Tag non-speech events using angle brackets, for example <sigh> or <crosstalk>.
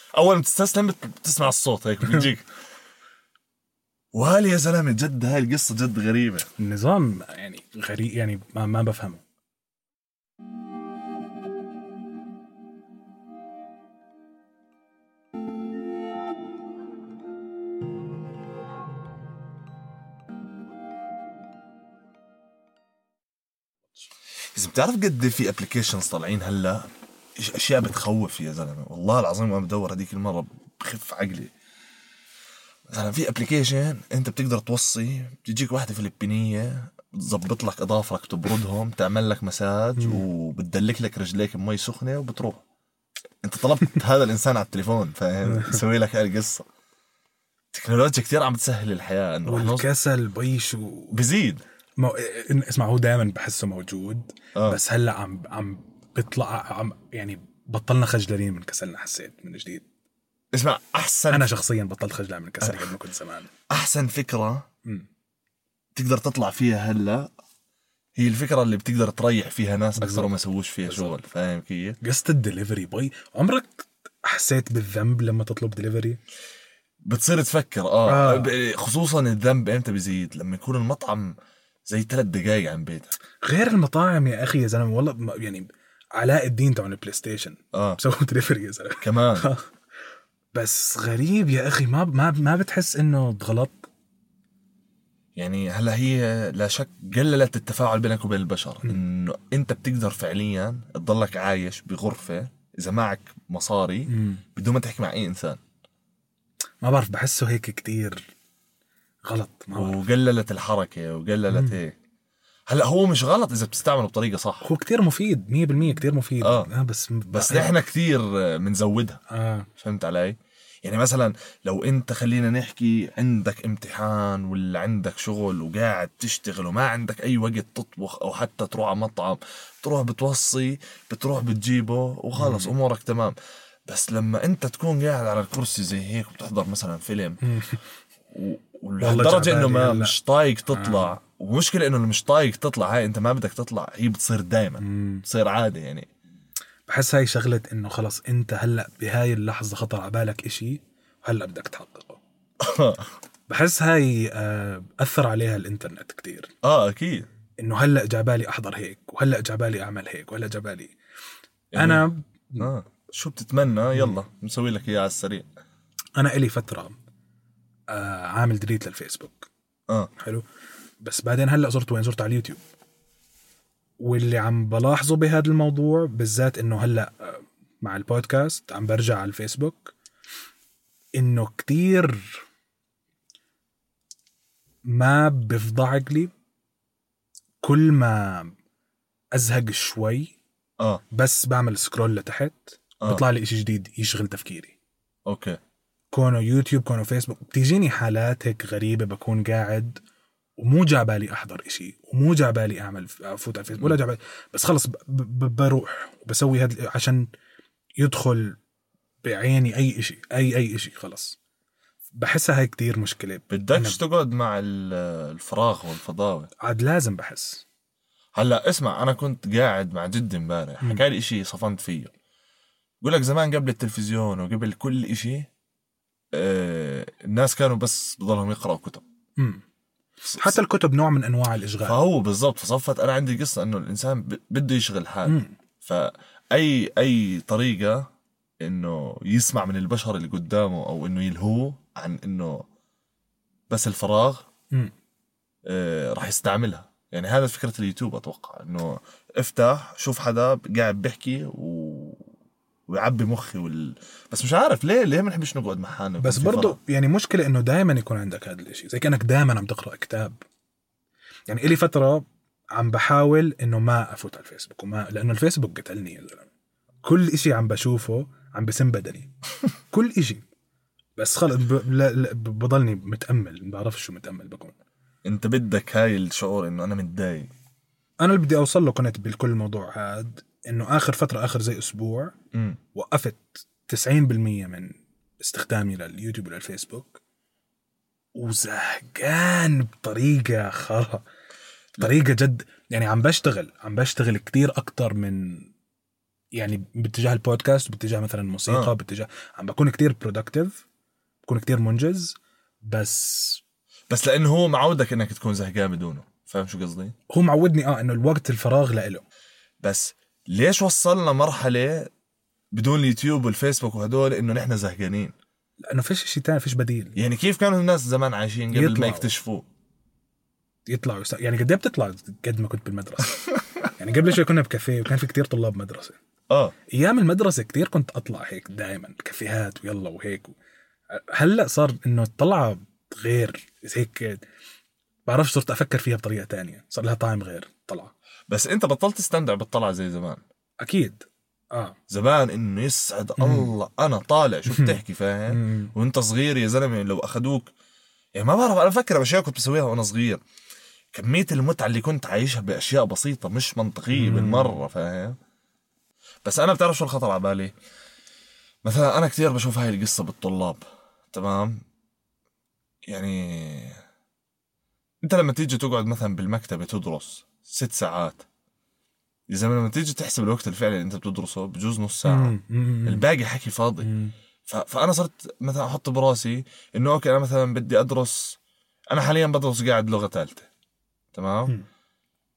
اول ما تستسلم بت- بتسمع الصوت هيك بيجيك وهل يا زلمة جد هاي القصة جد غريبة؟ النظام يعني غريب يعني ما, ما بفهمه. إذا بتعرف قد في ابلكيشنز طالعين هلا؟ أشياء بتخوف يا زلمة. والله العظيم وأنا بدور هذيك المرة بخف عقلي. مثلا في ابلكيشن أنت بتقدر توصي بتجيك واحدة فلبينية بتظبط لك اظافرك تبردهم تعمل لك مساج وبتدلك لك رجليك بمي سخنة وبتروح. أنت طلبت <laughs> هذا الإنسان على التليفون فاهم؟ <laughs> يسوي لك هاي القصة. التكنولوجيا كثير عم تسهل الحياة إنه والكسل بي شو بزيد. مو... اسمع هو دائما بحسه موجود آه. بس هلأ عم عم بيطلع عم يعني بطلنا خجلانين من كسلنا حسيت من جديد اسمع أحسن أنا شخصيا بطلت خجلان من كسلي قبل ما كنت زمان أحسن فكرة مم. تقدر تطلع فيها هلأ هي الفكرة اللي بتقدر تريح فيها ناس أكثر بالضبط. وما يسووش فيها بالضبط. شغل فاهم كيف؟ قصة الدليفري بي عمرك حسيت بالذنب لما تطلب دليفري؟ بتصير تفكر آه, آه. خصوصا الذنب إمتى بيزيد لما يكون المطعم زي ثلاث دقائق عن بيتك. غير المطاعم يا أخي يا زلمة والله يعني علاء الدين تبع البلاي ستيشن آه. بسووا دليفري يا زلمة. كمان. <laughs> بس غريب يا أخي ما ما ما بتحس إنه غلط؟ يعني هلا هي لا شك قللت التفاعل بينك وبين البشر. إنه أنت بتقدر فعليا تضلك عايش بغرفة إذا معك مصاري بدون ما تحكي مع أي إنسان. ما بعرف بحسه هيك كتير. غلط ما. وقللت الحركة وقللت هيك. هلأ هو مش غلط إذا بتستعمله بطريقة صح. هو كتير مفيد 100% كتير مفيد. آه. آه بس بس نحن كثير بنزودها آه. فهمت علي؟ يعني مثلا لو أنت خلينا نحكي عندك امتحان ولا عندك شغل وقاعد تشتغل وما عندك أي وقت تطبخ أو حتى تروح على مطعم تروح بتوصي بتروح بتجيبه وخلص أمورك تمام. بس لما أنت تكون قاعد على الكرسي زي هيك وبتحضر مثلا فيلم <laughs> و- ولهالدرجه إنه ما هلا. مش طايق تطلع. ومشكلة إنه مش طايق تطلع هاي أنت ما بدك تطلع هي بتصير دائما بتصير عادة يعني. بحس هاي شغلة إنه خلص أنت هلأ بهاي اللحظة خطر على بالك إشي وهلا بدك تحققه. <laughs> بحس هاي آه، أثر عليها الإنترنت كتير. آه أكيد. إنه هلأ جابالي أحضر هيك وهلأ جابالي أعمل هيك وهلأ جابالي يعني- أنا آه شو بتتمنى؟ يلا نسوي لك إياه على السريع. أنا إلي فترة آه، عامل ديليت للفيسبوك. آه. حلو. بس بعدين هلأ صرت وين؟ صرت على اليوتيوب. واللي عم بلاحظه بهذا الموضوع بالذات إنه هلأ آه، مع البودكاست عم برجع على الفيسبوك إنه كتير ما بفضى عقلي كل ما أزهق شوي آه. بس بعمل سكرول لتحت آه. بيطلع لي إشي جديد يشغل تفكيري. أوكي. كونه يوتيوب كونه فيسبوك. بتيجيني حالات هيك غريبة بكون قاعد ومو جعبالي أحضر إشي ومو جعبالي أعمل أفوت على الفيسبوك ولا جعبالي بس خلص بروح وبسوي هذا عشان يدخل بعيني أي إشي أي أي إشي خلص. بحسها هاي كتير مشكلة. بدكش تقعد مع ال- الفراغ والفضاوة؟ عاد لازم بحس. هلأ اسمع أنا كنت قاعد مع جدي امبارح حكى لي إشي صفنت فيه. بقول لك زمان قبل التلفزيون وقبل كل إشي آه الناس كانوا بس بضلهم يقرأوا كتب. حتى الكتب نوع من أنواع الإشغال فهو بالضبط فصفت أنا عندي قصة إنه الإنسان بده يشغل حاله. فأي أي طريقة إنه يسمع من البشر اللي قدامه أو إنه يلهوه عن إنه بس الفراغ. آه راح يستعملها يعني هذا فكرة اليوتيوب أتوقع إنه افتح شوف حدا قاعد بيحكي و... ويعبي مخي وال... بس مش عارف ليه ليه ما نحبش نقعد مع حالنا بس فراغ؟ يعني مشكلة إنه دائما يكون عندك هذا الإشي. زي كأنك دائما عم تقرأ كتاب. يعني إلي فترة عم بحاول إنه ما أفوت على الفيسبوك وما لأنه الفيسبوك قتلني. يا زلمة كل إشي عم بشوفه عم بسم بدني. كل إشي. بس خلص ب... لا... لا... ب- بضلني متأمل. ما بعرفش شو متأمل بكون. أنت بدك هاي الشعور إنه أنا متضايق. أنا اللي بدي أوصل له كنت بكل الموضوع هاد. إنه آخر فترة آخر زي أسبوع امم وقفت 90% من استخدامي لليوتيوب وللفيسبوك وزهقان بطريقة خرا طريقة جد يعني عم بشتغل عم بشتغل كتير أكتر من يعني باتجاه البودكاست باتجاه مثلا الموسيقى آه. آه. باتجاه عم بكون كتير برودكتيف بكون كتير منجز بس بس لأنه هو معودك إنك تكون زهقان بدونه فاهم شو قصدي هو معودني آه إنه الوقت الفراغ لإله بس ليش وصلنا مرحلة بدون اليوتيوب والفيسبوك وهدول إنه نحن زهقانين؟ لأنه فيش شيء ثاني فيش بديل. يعني كيف كانوا الناس زمان عايشين قبل ما يطلعوا. يكتشفوه؟ يطلعوا يست... يعني قد إيه بتطلع قد ما كنت بالمدرسة؟ <laughs> يعني قبل شوي كنا بكافيه وكان في كتير طلاب مدرسة. آه. أيام المدرسة كتير كنت أطلع هيك دائما كافيهات ويلا وهيك هلأ صار إنه الطلعه غير هيك بعرفش صرت أفكر فيها بطريقة تانية صار لها طعم غير طلعة. بس انت بطلت تستمتع بالطلعه زي زمان. أكيد. آه. زمان إنه يسعد الله. أنا طالع شو بتحكي فاهم. وأنت صغير يا زلمة لو اخذوك يعني ما بعرف أنا بفكر باشياء كنت بسويها وأنا صغير. كمية المتعة اللي كنت عايشها بأشياء بسيطة مش منطقية. بالمرة فاهم؟ بس أنا بتعرف شو الخطر على بالي؟ مثلا أنا كثير بشوف هاي القصة بالطلاب تمام؟ يعني أنت لما تيجي تقعد مثلا بالمكتبة تدرس ست ساعات. يا زلمه لما تيجي تحسب الوقت الفعلي اللي أنت بتدرسه بجوز نص ساعة. الباقي حكي فاضي. فأنا صرت مثلا أحط براسي إنه أوكي أنا مثلا بدي أدرس أنا حاليا بدرس قاعد لغة ثالثة. تمام.